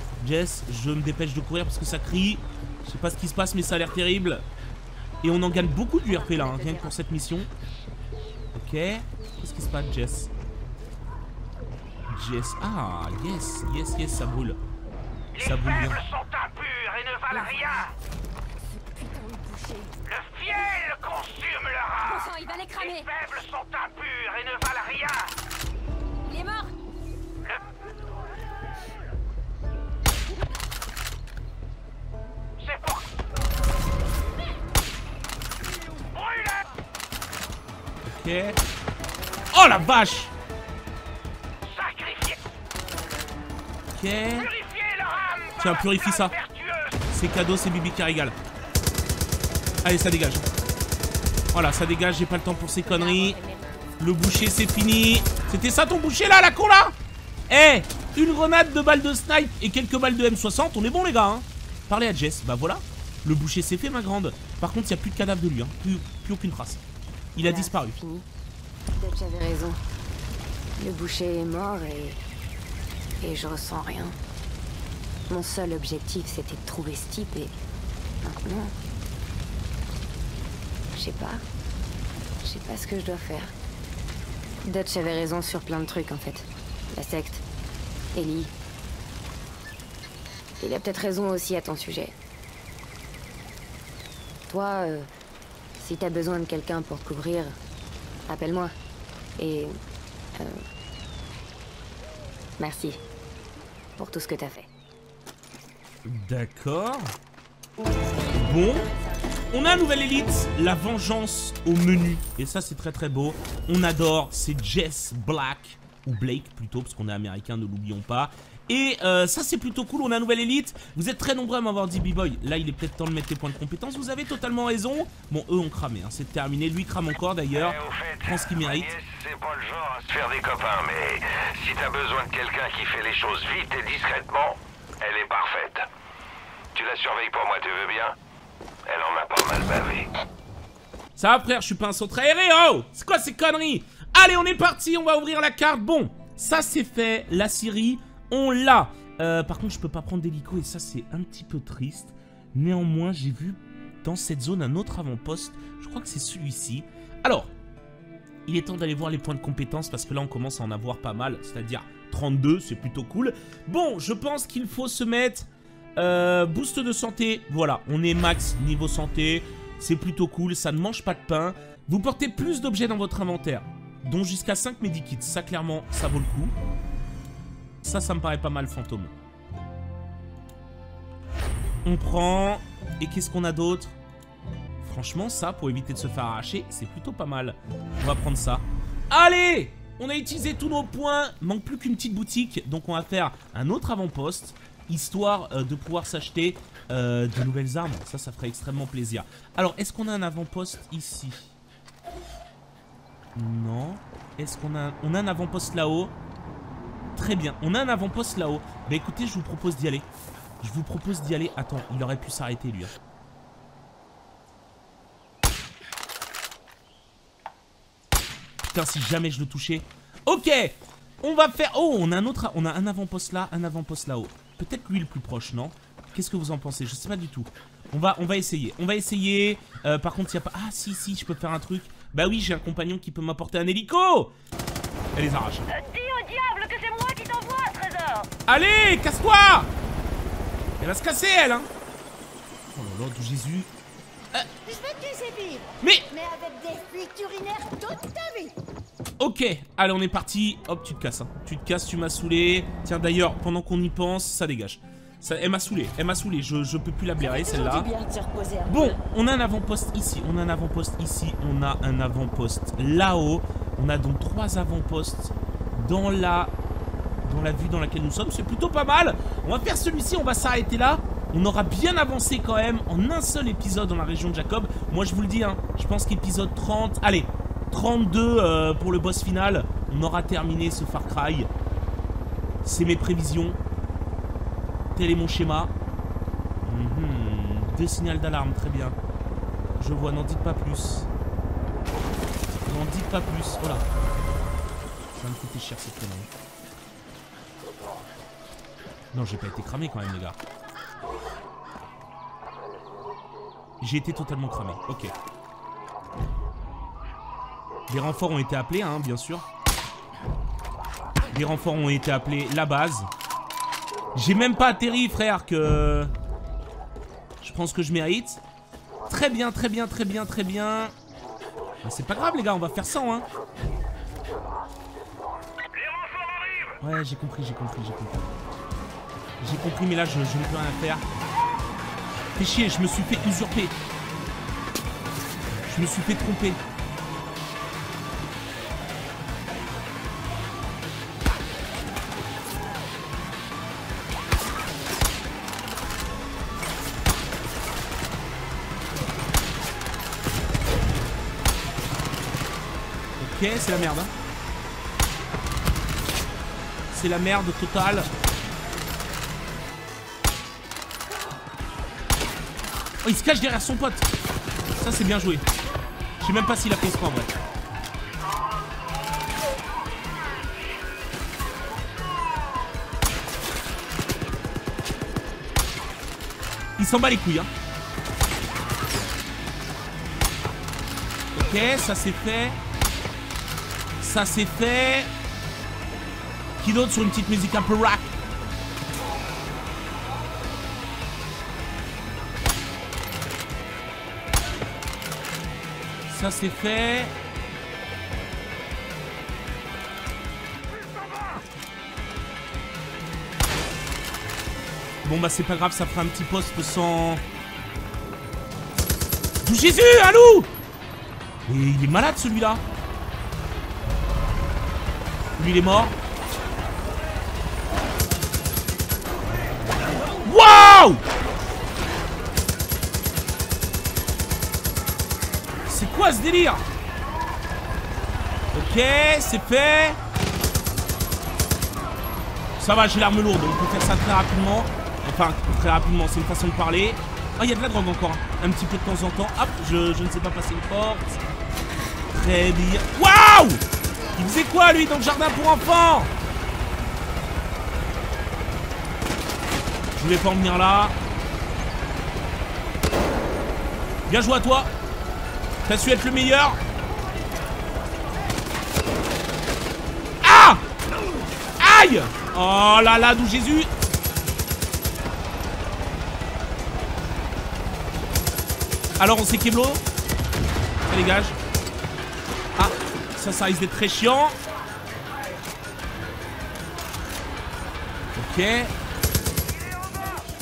Jess, je me dépêche de courir parce que ça crie. Je sais pas ce qui se passe, mais ça a l'air terrible. Et on en gagne beaucoup du RP là, hein, rien que pour cette mission. Ok. Qu'est-ce qui se passe, Jess? Jess. Ah, yes, yes, yes, ça brûle. Ça brûle bien. Rien. Putain de boucher. Le fiel consume leur âme. Enfin, il va les Les cramer. faibles sont impurs et ne valent rien. Il est mort C'est pour... Brûlez Ok. Oh la vache Sacrifiez Ok. Âme par Tiens, la purifie ça. C'est cadeau, c'est Bibi qui régale. Allez, ça dégage. Voilà, ça dégage, j'ai pas le temps pour ces conneries. Le boucher, c'est fini. C'était ça ton boucher là, la con là? Eh Une grenade de balles de snipe et quelques balles de M60, on est bon les gars, hein Parlez à Jess, bah voilà. Le boucher s'est fait, ma grande. Par contre, il a plus de cadavre de lui, hein. Plus, plus aucune trace. Il a disparu. c'est Fini. Dutch avait raison. Le boucher est mort et. et je ressens rien. Mon seul objectif c'était de trouver ce type et. Maintenant. Je sais pas. Je sais pas ce que je dois faire. Dutch avait raison sur plein de trucs en fait. La secte. Ellie. Il a peut-être raison aussi à ton sujet. Toi, euh, si t'as besoin de quelqu'un pour te couvrir, appelle-moi. Et... euh, merci. Pour tout ce que t'as fait. D'accord. Bon. On a un nouvel élite, la vengeance au menu. Et ça, c'est très très beau. On adore, c'est Jess Black. Ou Blake plutôt, parce qu'on est américain, ne l'oublions pas. Et euh, ça, c'est plutôt cool. On a un nouvel élite. Vous êtes très nombreux à m'avoir dit, B-Boy. Là, il est peut-être temps de mettre les points de compétence. Vous avez totalement raison. Bon, eux ont cramé. hein, C'est terminé. Lui crame encore d'ailleurs. Eh, Prends ce qu'il mérite. C'est pas le genre à se faire des copains, mais si t'as besoin de quelqu'un qui fait les choses vite et discrètement, elle est parfaite. Tu la surveilles pour moi, tu veux bien? Elle en a pas mal bavé. Ça va frère, je suis pas un centre aéré, oh C'est quoi ces conneries? Allez, on est parti, on va ouvrir la carte. Bon, ça c'est fait, la Syrie, on l'a. Euh, par contre, je peux pas prendre d'hélico et ça c'est un petit peu triste. Néanmoins, j'ai vu dans cette zone un autre avant-poste. Je crois que c'est celui-ci. Alors, il est temps d'aller voir les points de compétence parce que là on commence à en avoir pas mal, c'est-à-dire 32, c'est plutôt cool. Bon, je pense qu'il faut se mettre euh, boost de santé. Voilà, on est max niveau santé, c'est plutôt cool, ça ne mange pas de pain. Vous portez plus d'objets dans votre inventaire, dont jusqu'à 5 medikits. Ça clairement, ça vaut le coup. Ça, ça me paraît pas mal fantôme. On prend... Et qu'est-ce qu'on a d'autre? Franchement, ça, pour éviter de se faire arracher, c'est plutôt pas mal. On va prendre ça. Allez On a utilisé tous nos points. Manque plus qu'une petite boutique. Donc on va faire un autre avant-poste. Histoire euh, de pouvoir s'acheter euh, de nouvelles armes. Ça, ça ferait extrêmement plaisir. Alors, est-ce qu'on a un avant-poste ici? Non. Est-ce qu'on a... On a un avant-poste là-haut? Très bien. On a un avant-poste là-haut. Bah écoutez, je vous propose d'y aller. Je vous propose d'y aller. Attends, il aurait pu s'arrêter lui. hein. Putain, si jamais je le touchais. Ok, on va faire... Oh, on a un autre... On a un avant-poste là, un avant-poste là-haut. Peut-être lui le plus proche, non? Qu'est-ce que vous en pensez? Je sais pas du tout. On va, on va essayer. On va essayer. Euh, par contre, il y a pas... Ah, si, si, je peux faire un truc. Bah oui, j'ai un compagnon qui peut m'apporter un hélico Elle les arrache. Dis au diable que c'est moi qui t'envoie, trésor Allez, casse-toi Elle va se casser, elle, hein Oh là là, de Jésus? Vivre, Mais mais avec des fuites urinaires toute ta vie Ok, allez on est parti. Hop, tu te casses. hein. Tu te casses, tu m'as saoulé. Tiens d'ailleurs, pendant qu'on y pense, ça dégage. Ça, elle m'a saoulé, elle m'a saoulé. Je, je peux plus la blairer celle-là. Bon, on a un avant-poste ici, on a un avant-poste ici, on a un avant-poste là-haut. On a donc trois avant-postes dans la dans la vue dans laquelle nous sommes. C'est plutôt pas mal. On va faire celui-ci, on va s'arrêter là. On aura bien avancé quand même en un seul épisode dans la région de Jacob. Moi, je vous le dis, hein, je pense qu'épisode 30, allez, 32 euh, pour le boss final, on aura terminé ce Far Cry. C'est mes prévisions. Tel est mon schéma. Mhm, Deux signaux d'alarme, très bien. Je vois, n'en dites pas plus. N'en dites pas plus. Voilà. Ça va me coûter cher cette connerie. Non, j'ai pas été cramé quand même, les gars. J'ai été totalement cramé. Ok. Des renforts ont été appelés, hein, bien sûr. Des renforts ont été appelés. La base. J'ai même pas atterri, frère, que... Je prends ce que je mérite. Très bien, très bien, très bien, très bien. Bah, c'est pas grave, les gars, on va faire 100, hein. Ouais, j'ai compris, j'ai compris, j'ai compris. J'ai compris, mais là, je, je ne peux rien faire. Fais chier, je me suis fait usurper. Je me suis fait tromper. Ok, c'est la merde. hein. C'est la merde totale. Oh, il se cache derrière son pote. Ça, c'est bien joué. Je sais même pas s'il a pris ce point, en vrai. Il s'en bat les couilles, hein. Ok, ça c'est fait. Ça c'est fait. Qui d'autre sur une petite musique un peu rock? Ça c'est fait. Bon bah c'est pas grave, ça fera un petit poste sans... Jésus, Mais il est malade celui-là Lui il est mort. Ce délire Ok, c'est fait. Ça va, j'ai l'arme lourde, donc on peut faire ça très rapidement. Enfin, très rapidement, c'est une façon de parler. Ah, il y a de la drogue encore. Un petit peu de temps en temps. Hop, je, je ne sais pas passer une porte. Très bien. Waouh Il faisait quoi, lui, dans le jardin pour enfants Je voulais pas en venir là. Bien joué à toi. T'as su être le meilleur. Ah Aïe Oh là là, d'où Jésus Alors on sait Keblo Ça dégage. Ah, ça, ça risque d'être très chiant. Ok.